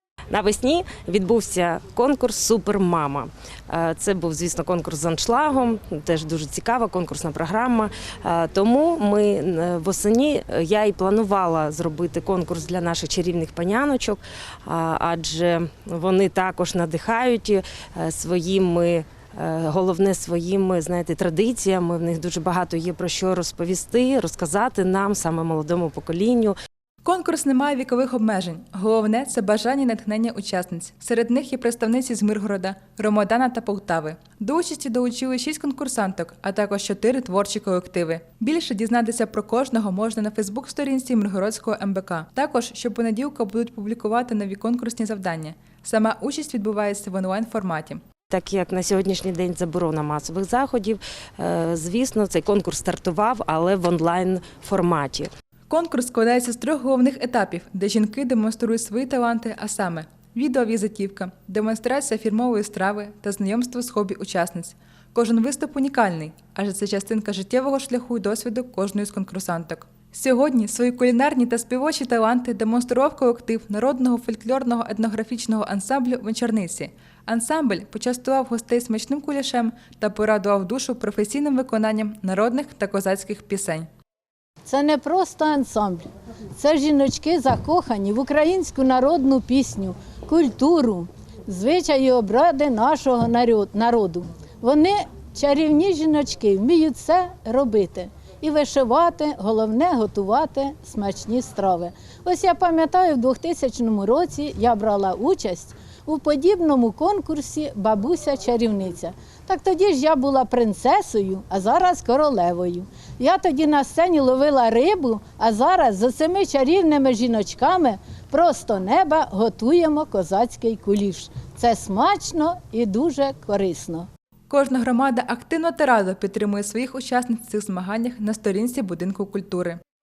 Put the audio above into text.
Навесні відбувся конкурс Супермама. Е, Це був, звісно, конкурс з аншлагом, теж дуже цікава конкурсна програма. Е, Тому ми е, восені я і планувала зробити конкурс для наших чарівних паняночок, адже вони також надихають своїми. Головне своїми знаєте традиціями. В них дуже багато є про що розповісти, розказати нам, саме молодому поколінню. Конкурс не має вікових обмежень. Головне це бажання і натхнення учасниць. Серед них є представниці з Миргорода, Ромодана та Полтави. До участі долучили шість конкурсанток, а також чотири творчі колективи. Більше дізнатися про кожного можна на Фейсбук-сторінці Миргородського МБК. Також щопонеділка будуть публікувати нові конкурсні завдання. Сама участь відбувається в онлайн форматі. Так як на сьогоднішній день заборона масових заходів, е, звісно, цей конкурс стартував, але в онлайн форматі. Конкурс складається з трьох головних етапів, де жінки демонструють свої таланти, а саме відеовізитівка, демонстрація фірмової страви та знайомство з хобі учасниць. Кожен виступ унікальний, адже це частинка життєвого шляху і досвіду кожної з конкурсанток. Сьогодні свої кулінарні та співочі таланти демонстрував колектив народного фольклорного етнографічного ансамблю Вечорниці. Ансамбль почастував гостей смачним кулішем та порадував душу професійним виконанням народних та козацьких пісень. Це не просто ансамбль, це жіночки закохані в українську народну пісню, культуру, звичаї обради нашого народу. Вони чарівні жіночки, вміють все робити. І вишивати, головне готувати смачні страви. Ось я пам'ятаю, в 2000 році я брала участь у подібному конкурсі Бабуся чарівниця. Так тоді ж я була принцесою, а зараз королевою. Я тоді на сцені ловила рибу, а зараз з цими чарівними жіночками просто неба готуємо козацький куліш. Це смачно і дуже корисно. Кожна громада активно та радо підтримує своїх учасниць цих змаганнях на сторінці будинку культури.